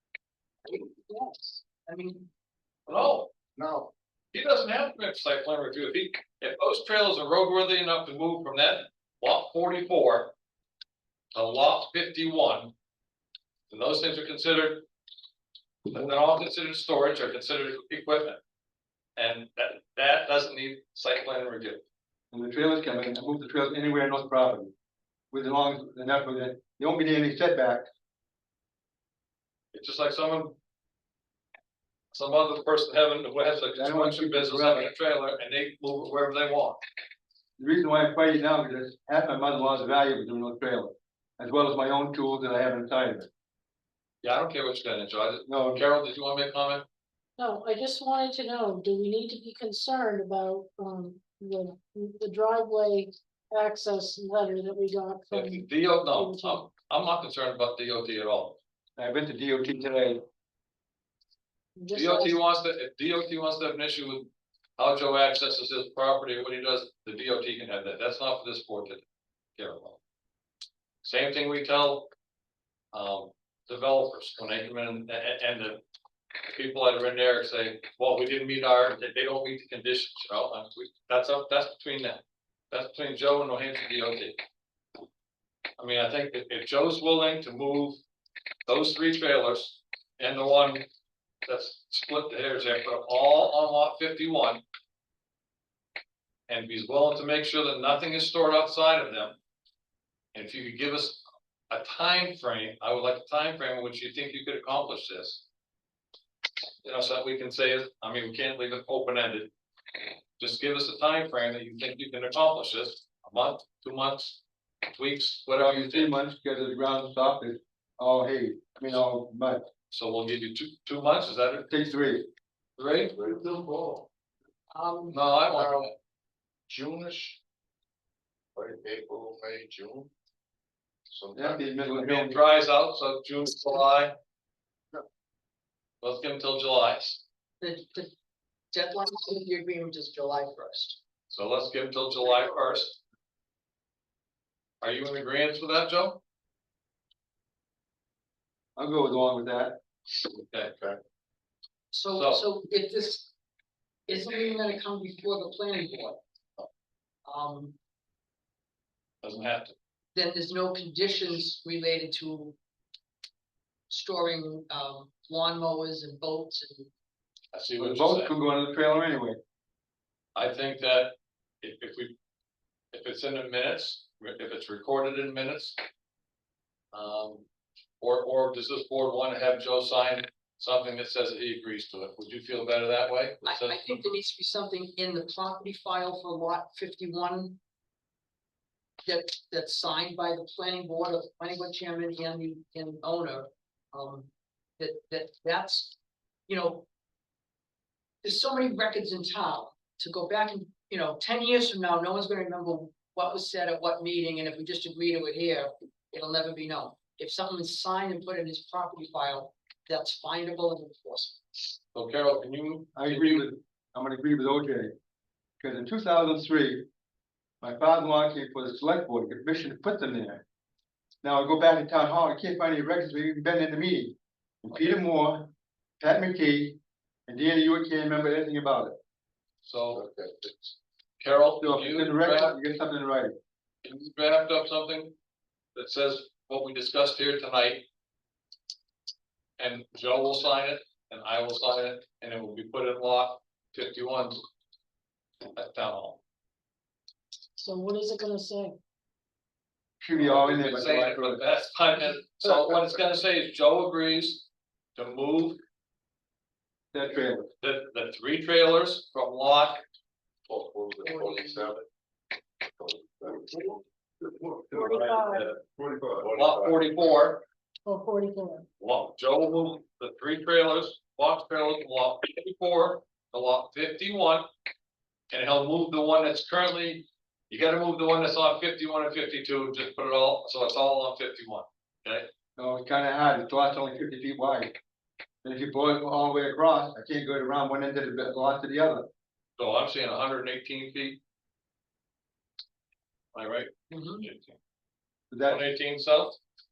I mean, Yes, I mean, No, No, he doesn't have to have site plan review. If he, if those trails are roadworthy enough to move from that lot forty-four to lot fifty-one, then those things are considered, and they're all considered storage or considered equipment. And that, that doesn't need site plan review. and the trailers come in, move the trailers anywhere in those property. With as long, as- and that, there won't be any setback, It's just like someone. Some other person having, who has a construction business having a trailer and they move it wherever they want. the reason why I'm fighting now, is because half my mother-in-law's value was in those trailers. As well as my own tools that I have inside of it, Yeah, I don't care what you're gonna enjoy. no, Carol, did you want to make a comment? No, I just wanted to know, do we need to be concerned about, um, the, the driveway access letter that we got from? If the DO, no, I'm, I'm not concerned about DOT at all. I went to DOT today, just DOT like- wants to, if DOT wants to have an issue with how Joe accesses his property, or what he does, the DOT can have that. That's not for this board to care about. Same thing we tell, um, developers when they come in and, and- and the people that are in there say, well, we didn't meet our, they, they don't meet the conditions, you know, and we, that's up, that's between them. That's between Joe and New Hampshire DOT. I mean, I think if, if Joe's willing to move those three trailers and the one that's split the hairs there, put them all on lot fifty-one. And be willing to make sure that nothing is stored outside of them. And if you could give us a time frame, I would like a time frame in which you think you could accomplish this. You know, so that we can say, I mean, we can't leave it open-ended. Just give us a time frame that you think you can accomplish this, a month, two months, weeks, whatever you three think. months, because the ground soft, it's all hay, I mean, all mud, So we'll give you two, two months, is that it, take three. right? um, No, I want. June-ish. Right, April, May, June. Sometime, That'd be middle of I mean, it June, dries out, so June, July. No. Let's give them till July, the, the deadline for the agreement is July first. so let's give them till July first. Are you in agreement with that, Joe? I'll go along with that, Okay, So, So- so if this isn't even gonna come before the planning board. Um, doesn't have to, then there's no conditions related to storing, um, lawnmowers and boats and I see what the you're boats saying, could go on the trailer anyway, I think that if, if we. If it's in the minutes, if it's recorded in minutes. Um, or, or does this board want to have Joe sign something that says that he agrees to it, would you feel better that way? I, That says- I think there needs to be something in the property file for lot fifty-one. That, that's signed by the planning board, or the planning board chairman and the, and owner, um, that, that, that's, you know. There's so many records in town, to go back and, you know, ten years from now, no one's gonna remember what was said at what meeting, and if we just agree to it here, it'll never be known. If something is signed and put in his property file, that's findable and enforceable. So Carol, can you I agree with, I'm gonna agree with OJ. Cause in two thousand three, my father-in-law came for the select board, the commission put them there. Now I go back to town hall, I can't find any records, we've even been in the meeting. And Peter Moore, Pat McKee, and Danny, you can't remember anything about it. So okay, Carol, So can if it's you in the record, draft, you get something in writing. can you draft up something that says what we discussed here tonight? And Joe will sign it and I will sign it and it will be put in lot fifty-one at town hall. So what is it gonna say? Should be all in there. We've by been saying July it for the 1st. past five minutes. So what it's gonna say is Joe agrees to move That trailer, the, the three trailers from lot Well, what was it, forty-seven? Forty-five Forty-five. lot forty-four or Oh, forty-four? Lot, Joe will move the three trailers, box trailers, from lot fifty-four, to lot fifty-one. And he'll move the one that's currently, you gotta move the one that's on fifty-one and fifty-two, just put it all, so it's all on fifty-one. no, it's kinda hard, the lot's only fifty feet wide. And if you boil it all the way across, I can't go around one end of the lot to the other. So I'm seeing hundred and eighteen feet. Am I right? Mhm. But One That, eighteen south?